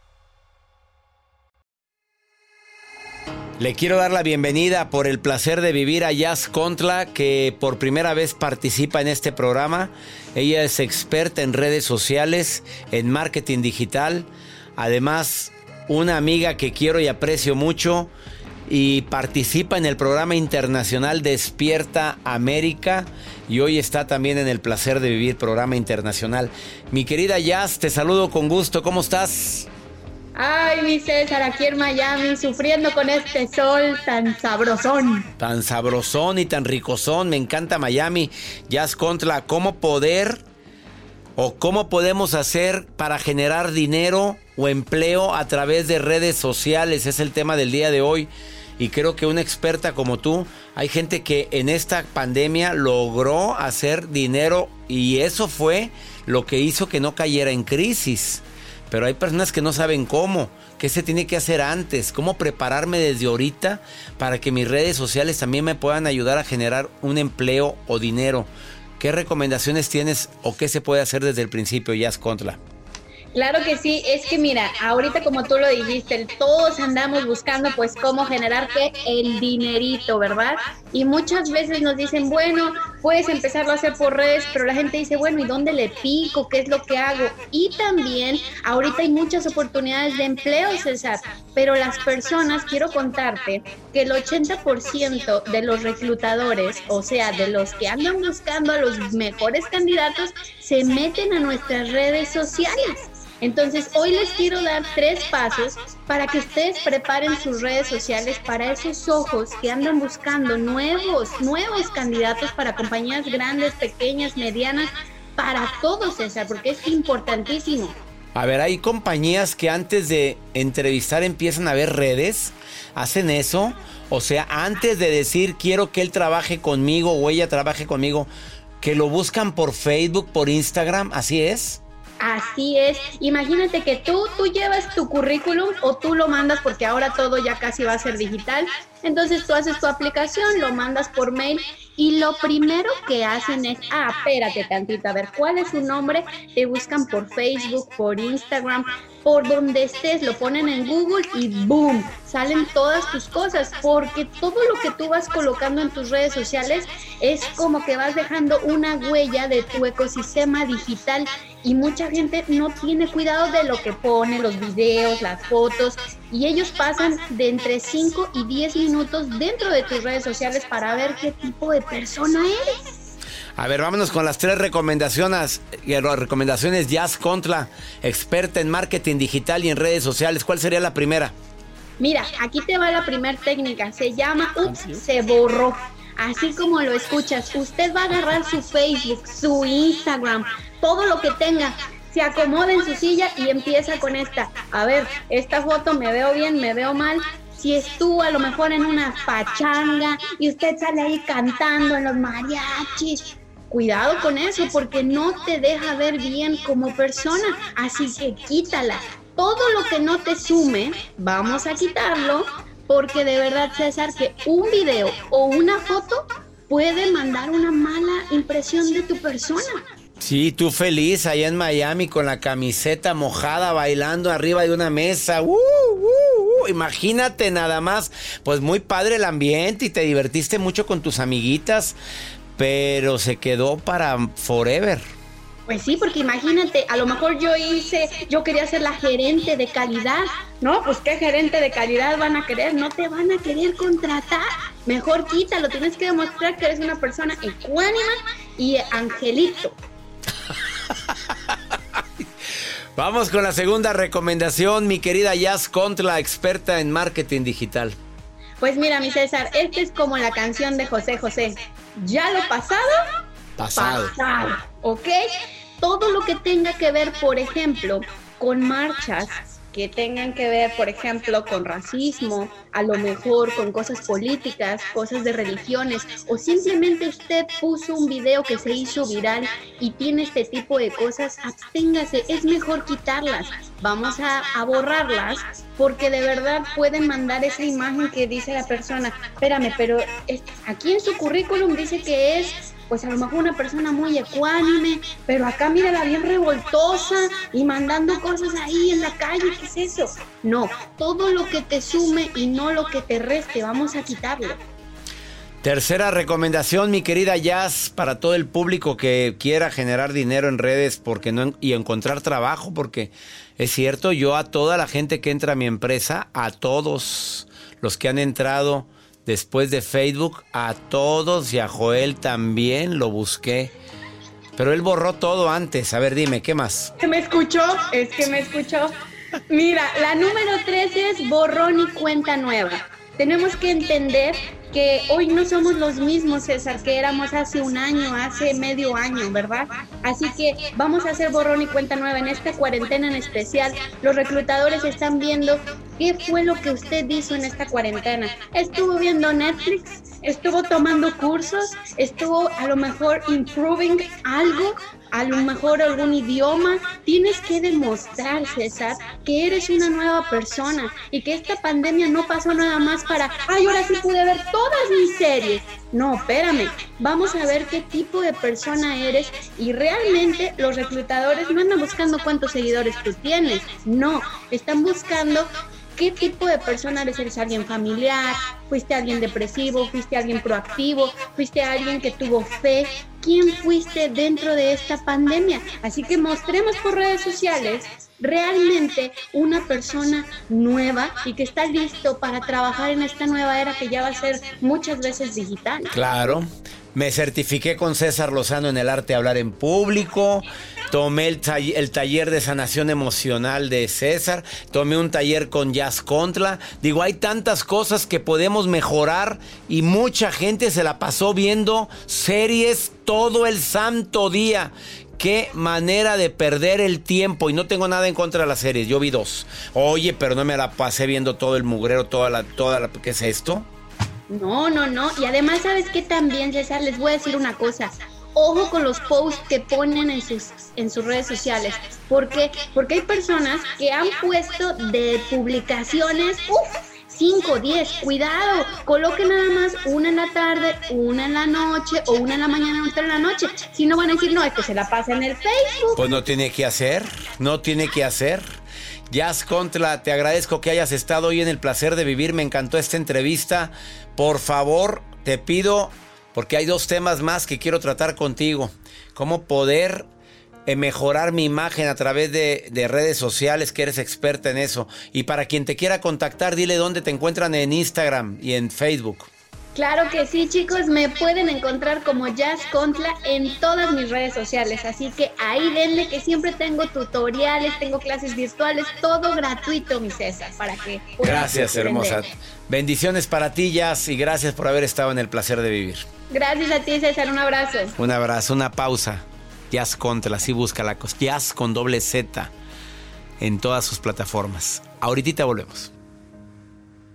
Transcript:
Le quiero dar la bienvenida por el placer de vivir a Jazz Contla, que por primera vez participa en este programa. Ella es experta en redes sociales, en marketing digital. Además, una amiga que quiero y aprecio mucho y participa en el programa internacional Despierta América y hoy está también en el placer de vivir programa internacional. Mi querida Jazz, te saludo con gusto. ¿Cómo estás? Ay, mi César, aquí en Miami, sufriendo con este sol tan sabrosón. Tan sabrosón y tan ricosón. Me encanta Miami. Jazz Contra, ¿cómo poder o cómo podemos hacer para generar dinero o empleo a través de redes sociales? Es el tema del día de hoy. Y creo que una experta como tú, hay gente que en esta pandemia logró hacer dinero y eso fue lo que hizo que no cayera en crisis. Pero hay personas que no saben cómo, qué se tiene que hacer antes, cómo prepararme desde ahorita para que mis redes sociales también me puedan ayudar a generar un empleo o dinero. ¿Qué recomendaciones tienes o qué se puede hacer desde el principio, Jazz Contra? Claro que sí, es que mira, ahorita como tú lo dijiste, todos andamos buscando pues cómo generar que el dinerito, ¿verdad? Y muchas veces nos dicen, bueno, puedes empezarlo a hacer por redes, pero la gente dice, bueno, ¿y dónde le pico? ¿Qué es lo que hago? Y también ahorita hay muchas oportunidades de empleo, César, pero las personas, quiero contarte que el 80% de los reclutadores, o sea, de los que andan buscando a los mejores candidatos, se meten a nuestras redes sociales. Entonces, hoy les quiero dar tres pasos para que ustedes preparen sus redes sociales para esos ojos que andan buscando nuevos, nuevos candidatos para compañías grandes, pequeñas, medianas, para todos, César, porque es importantísimo. A ver, hay compañías que antes de entrevistar empiezan a ver redes, hacen eso. O sea, antes de decir quiero que él trabaje conmigo o ella trabaje conmigo, que lo buscan por Facebook, por Instagram, así es. Así es. Imagínate que tú, tú llevas tu currículum o tú lo mandas porque ahora todo ya casi va a ser digital. Entonces tú haces tu aplicación, lo mandas por mail y lo primero que hacen es, ah, espérate tantito, a ver, ¿cuál es su nombre? Te buscan por Facebook, por Instagram, por donde estés, lo ponen en Google y boom, salen todas tus cosas, porque todo lo que tú vas colocando en tus redes sociales es como que vas dejando una huella de tu ecosistema digital y mucha gente no tiene cuidado de lo que pone, los videos, las fotos, y ellos pasan de entre 5 y 10 minutos dentro de tus redes sociales para ver qué tipo de persona eres. A ver, vámonos con las tres recomendaciones. Eh, recomendaciones Jazz Contra, experta en marketing digital y en redes sociales. ¿Cuál sería la primera? Mira, aquí te va la primera técnica. Se llama Ups, se borró. Así como lo escuchas, usted va a agarrar su Facebook, su Instagram, todo lo que tenga, se acomoda en su silla y empieza con esta. A ver, esta foto me veo bien, me veo mal. Si estuvo a lo mejor en una pachanga y usted sale ahí cantando en los mariachis, cuidado con eso porque no te deja ver bien como persona. Así que quítala. Todo lo que no te sume, vamos a quitarlo porque de verdad, César, que un video o una foto puede mandar una mala impresión de tu persona. Sí, tú feliz allá en Miami con la camiseta mojada bailando arriba de una mesa. ¡Uh, uh, uh! Imagínate nada más. Pues muy padre el ambiente y te divertiste mucho con tus amiguitas, pero se quedó para forever. Pues sí, porque imagínate, a lo mejor yo hice, yo quería ser la gerente de calidad, ¿no? Pues qué gerente de calidad van a querer, no te van a querer contratar. Mejor quítalo, tienes que demostrar que eres una persona ecuánima y angelito. Vamos con la segunda recomendación, mi querida Jazz Contra, experta en marketing digital. Pues mira, mi César, esta es como la canción de José José. Ya lo pasado, pasado. Pasado, ¿ok? Todo lo que tenga que ver, por ejemplo, con marchas, que tengan que ver, por ejemplo, con racismo, a lo mejor con cosas políticas, cosas de religiones, o simplemente usted puso un video que se hizo viral y tiene este tipo de cosas, absténgase, es mejor quitarlas. Vamos a, borrarlas porque de verdad pueden mandar esa imagen que dice la persona, espérame, pero aquí en su currículum dice que es pues a lo mejor una persona muy ecuánime, pero acá mírala bien revoltosa y mandando cosas ahí en la calle, ¿qué es eso? No, todo lo que te sume y no lo que te reste, vamos a quitarlo. Tercera recomendación, mi querida Jazz, para todo el público que quiera generar dinero en redes porque no, y encontrar trabajo, porque es cierto, yo a toda la gente que entra a mi empresa, a todos los que han entrado, después de Facebook, a todos y a Joel también lo busqué. Pero él borró todo antes. A ver, dime, ¿qué más? ¿Me escuchó? Es que me escuchó. Mira, la número tres es borrón y cuenta nueva. Tenemos que entender que hoy no somos los mismos, César, que éramos hace un año, hace medio año, ¿verdad? Así que vamos a hacer borrón y cuenta nueva en esta cuarentena en especial. Los reclutadores están viendo qué fue lo que usted hizo en esta cuarentena. Estuvo viendo Netflix, estuvo tomando cursos, estuvo a lo mejor improving algo, a lo mejor algún idioma. Tienes que demostrar, César, que eres una nueva persona y que esta pandemia no pasó nada más para, ay, ahora sí pude ver todas mis series. No, espérame, vamos a ver qué tipo de persona eres y realmente los reclutadores no andan buscando cuántos seguidores tú tienes, no, están buscando qué tipo de persona eres. ¿Eres alguien familiar? ¿Fuiste alguien depresivo? ¿Fuiste alguien proactivo? ¿Fuiste alguien que tuvo fe? ¿Quién fuiste dentro de esta pandemia? Así que mostremos por redes sociales realmente una persona nueva y que está listo para trabajar en esta nueva era que ya va a ser muchas veces digital. Claro. Me certifiqué con César Lozano en el arte de hablar en público. Tomé el, taller de sanación emocional de César. Tomé un taller con Jazz Contra. Digo, hay tantas cosas que podemos mejorar y mucha gente se la pasó viendo series todo el santo día. Qué manera de perder el tiempo. Y no tengo nada en contra de las series. Yo vi dos. Oye, pero no me la pasé viendo todo el mugrero, toda la, toda la. ¿Qué es esto? No, no, no. Y además, ¿sabes qué también, César? Les voy a decir una cosa. ojo con los posts que ponen en sus, en sus redes sociales. ¿Por qué? Porque hay personas que han puesto de publicaciones, uff, 5, 10, cuidado, coloque nada más una en la tarde, una en la noche o una en la mañana, otra en la noche. Si no van a decir, no, es que se la pasa en el Facebook. Pues no tiene que hacer, no tiene que hacer. Jazz Contra, te agradezco que hayas estado hoy en el placer de vivir, me encantó esta entrevista. Por favor, te pido, porque hay dos temas más que quiero tratar contigo. Cómo poder mejorar mi imagen a través de, redes sociales, que eres experta en eso. Y para quien te quiera contactar, dile dónde te encuentran en Instagram y en Facebook. Claro que sí, chicos, me pueden encontrar como Jazz Contla en todas mis redes sociales, así que ahí denle que siempre tengo tutoriales, tengo clases virtuales, todo gratuito, mi César, para que... Gracias, hermosa. Bendiciones para ti, Jazz, y gracias por haber estado en el placer de vivir. Gracias a ti, César, un abrazo. Un abrazo, una pausa. Jazz Contra, así busca la cosa. Jazz con doble Z en todas sus plataformas. Ahorita volvemos.